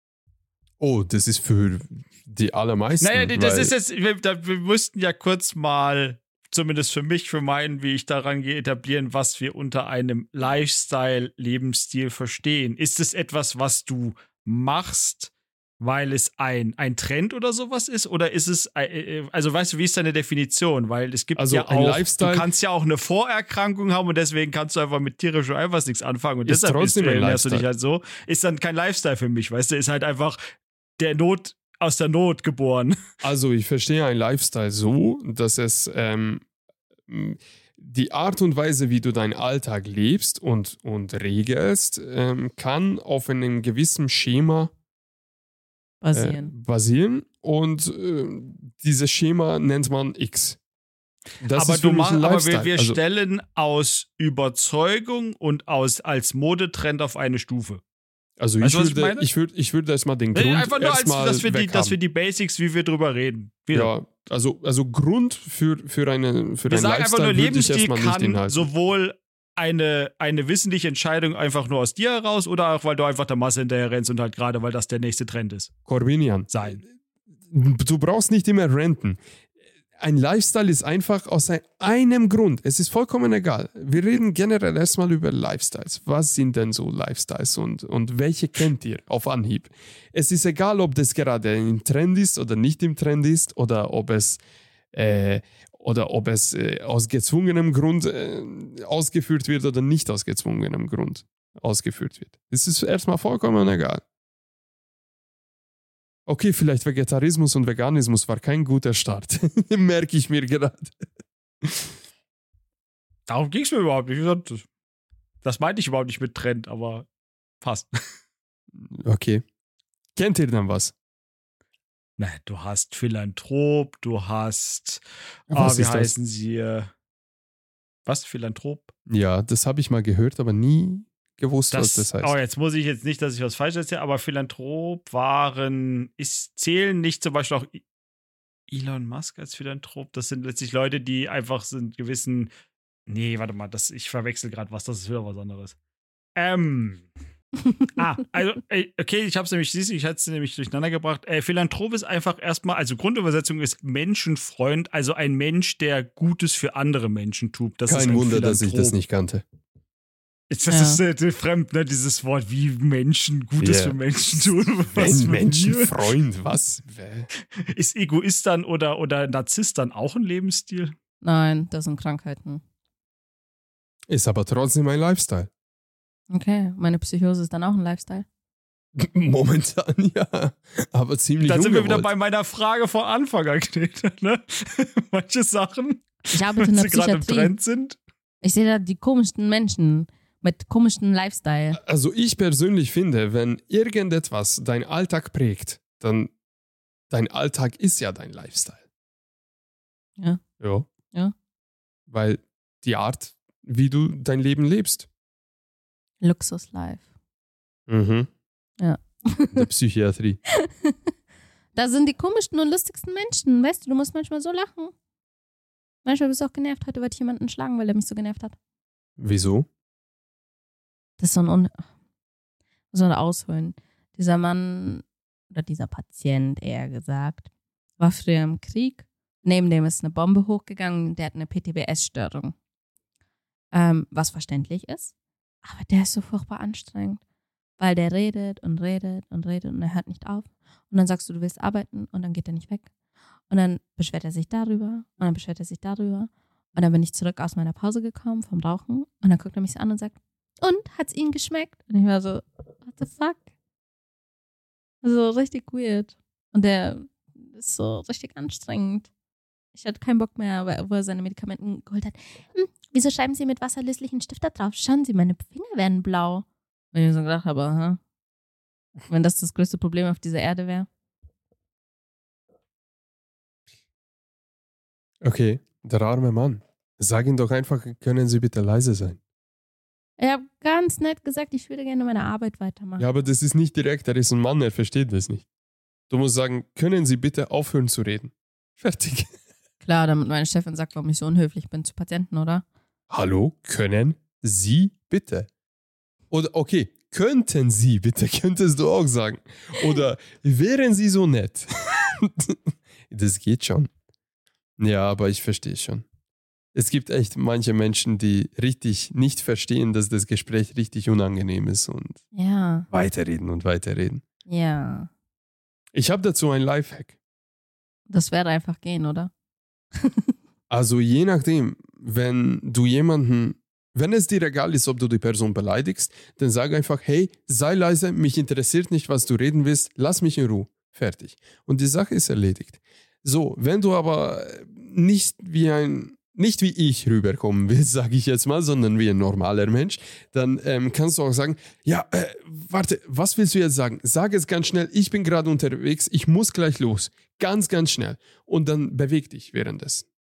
Oh, das ist für die allermeisten. Naja, nee, das weil- ist jetzt, wir, da, wir müssten ja kurz mal, zumindest für mich, für meinen, wie ich daran gehe, etablieren, was wir unter einem Lifestyle, Lebensstil verstehen. Ist es etwas, was du machst, weil es ein, ein Trend oder sowas ist? Oder ist es, äh, äh, also weißt du, wie ist deine Definition? Weil es gibt Also ja ein auch, Lifestyle- du kannst ja auch eine Vorerkrankung haben und deswegen kannst du einfach mit tierischem Eiweiß nichts anfangen und Ist deshalb trotzdem ein ernährst du dich Lifestyle. halt so. Ist dann kein Lifestyle für mich, weißt du, ist halt einfach der Not, aus der Not geboren. Also ich verstehe einen Lifestyle so, dass es ähm, die Art und Weise, wie du deinen Alltag lebst und, und regelst, ähm, kann auf einem gewissen Schema äh, äh, Basieren. basieren. Und äh, dieses Schema nennt man X. Das aber ist für du mich machst, ein aber wir, Lifestyle. wir also, stellen aus Überzeugung und aus als Modetrend auf eine Stufe. also ich, Weißt du, was ich würde, meine? ich, würde, ich würde erstmal den Nee, Grund einfach nur, als, erstmal dass, wir die, weg dass wir haben. die Basics, wie wir drüber reden. Wieder. ja, also, also Grund für, für, eine, für wir einen sagen einfach Lifestyle nur, würde ich Lebensstil erstmal nicht kann inhalten. sowohl eine, eine wissentliche Entscheidung einfach nur aus dir heraus oder auch, weil du einfach der Masse hinterher rennst und halt gerade, weil das der nächste Trend ist. Corbinian, Sein. du brauchst nicht immer renten. Ein Lifestyle ist einfach aus ein- einem Grund. Es ist vollkommen egal. Wir reden generell erstmal über Lifestyles. Was sind denn so Lifestyles und, und welche kennt ihr auf Anhieb? Es ist egal, ob das gerade im Trend ist oder nicht im Trend ist oder ob es, äh, oder ob es äh, aus gezwungenem Grund äh, ausgeführt wird oder nicht aus gezwungenem Grund ausgeführt wird. Es ist erstmal vollkommen egal. Okay, vielleicht Vegetarismus und Veganismus war kein guter Start. Merke ich mir gerade. Darum ging es mir überhaupt nicht. Wie gesagt, das- Das meinte ich überhaupt nicht mit Trend, aber passt. Okay. Kennt ihr denn was? Na, du hast Philanthrop, du hast, Was ah, wie ist das? heißen sie? äh, Was? Philanthrop? Ja, das habe ich mal gehört, aber nie gewusst, was das heißt. Oh, jetzt muss ich jetzt nicht, dass ich was falsch erzähle, aber Philanthrop waren, ist, zählen nicht zum Beispiel auch I- Elon Musk als Philanthrop. Das sind letztlich Leute, die einfach sind gewissen. Nee, warte mal, das, ich verwechsel gerade was, das ist wieder was anderes. Ähm. ah, also, ey, okay, ich hab's nämlich, siehst du, ich hatte es nämlich durcheinander gebracht. Äh, Philanthrop ist einfach erstmal, also Grundübersetzung ist Menschenfreund, also ein Mensch, der Gutes für andere Menschen tut. Das ist kein ein Wunder, dass ich das Philanthrop. nicht kannte. Jetzt, Das Ja. ist äh, d- fremd, ne? Dieses Wort, wie Menschen Gutes Ja. für Menschen tun. Ein für mir? Menschenfreund, was? Wer- Ist Egoistern oder, oder Narzisstern auch ein Lebensstil? Nein, das sind Krankheiten. Ist aber trotzdem ein Lifestyle. Okay, meine Psychose ist dann auch ein Lifestyle. Momentan ja, aber ziemlich Dann sind wir wieder ungewollt. bei meiner Frage vor Anfang angeklebt, ne? Manche Sachen, Ich arbeite wenn in der sie gerade im Psychiatrie. Trend sind. Ich sehe da die komischsten Menschen mit komischem Lifestyle. Also ich persönlich finde, wenn irgendetwas deinen Alltag prägt, dann dein Alltag ist ja dein Lifestyle. Ja. Ja. Ja. Weil die Art, wie du dein Leben lebst. Luxus-Life. Mhm. Ja. Der Psychiatrie. Da sind die komischsten und lustigsten Menschen. Weißt du, du musst manchmal so lachen. Manchmal bist du auch genervt. Heute wollte ich jemanden schlagen, weil er mich so genervt hat. Wieso? Das ist so ein, Un so ein Ausholen. Dieser Mann, oder dieser Patient eher gesagt, war früher im Krieg. Neben dem ist eine Bombe hochgegangen. Der hat eine PTBS-Störung. Ähm, was verständlich ist. Aber der ist so furchtbar anstrengend. Weil der redet und redet und redet und er hört nicht auf. Und dann sagst du, du willst arbeiten und dann geht er nicht weg. Und dann beschwert er sich darüber und dann beschwert er sich darüber. Und dann bin ich zurück aus meiner Pause gekommen vom Rauchen und dann guckt er mich so an und sagt, und hat's ihnen geschmeckt? Und ich war so, what the fuck? Also richtig weird. Und der ist so richtig anstrengend. Ich hatte keinen Bock mehr, weil- wo er seine Medikamenten geholt hat. Hm, wieso schreiben Sie mit wasserlöslichen Stift da drauf? Schauen Sie, meine Finger werden blau. Wenn ich mir so gedacht habe, aha. Wenn das das größte Problem auf dieser Erde wäre. Okay, der arme Mann. Sag ihm doch einfach, können Sie bitte leise sein. Ich habe ganz nett gesagt, ich würde gerne meine Arbeit weitermachen. Ja, aber das ist nicht direkt, er ist ein Mann, er versteht das nicht. Du musst sagen, können Sie bitte aufhören zu reden. Fertig. Klar, damit meine Chefin sagt, warum ich so unhöflich bin zu Patienten, oder? Hallo, können Sie bitte? Oder okay, könnten Sie bitte, könntest du auch sagen. Oder wären Sie so nett? das geht schon. Ja, aber ich verstehe schon. Es gibt echt manche Menschen, die richtig nicht verstehen, dass das Gespräch richtig unangenehm ist und Ja, weiterreden und weiterreden. ja. Ich habe dazu ein Lifehack. Das wäre einfach gehen, oder? Also je nachdem, wenn du jemanden, wenn es dir egal ist, ob du die Person beleidigst, dann sag einfach, hey, sei leise, mich interessiert nicht, was du reden willst, lass mich in Ruhe. Fertig. Und die Sache ist erledigt. So, wenn du aber nicht wie ein, nicht wie ich rüberkommen willst, sage ich jetzt mal, sondern wie ein normaler Mensch, dann ähm, kannst du auch sagen, ja, äh, warte, was willst du jetzt sagen? Sag es ganz schnell, ich bin gerade unterwegs, ich muss gleich los. Ganz, ganz schnell. Und dann beweg dich währenddessen.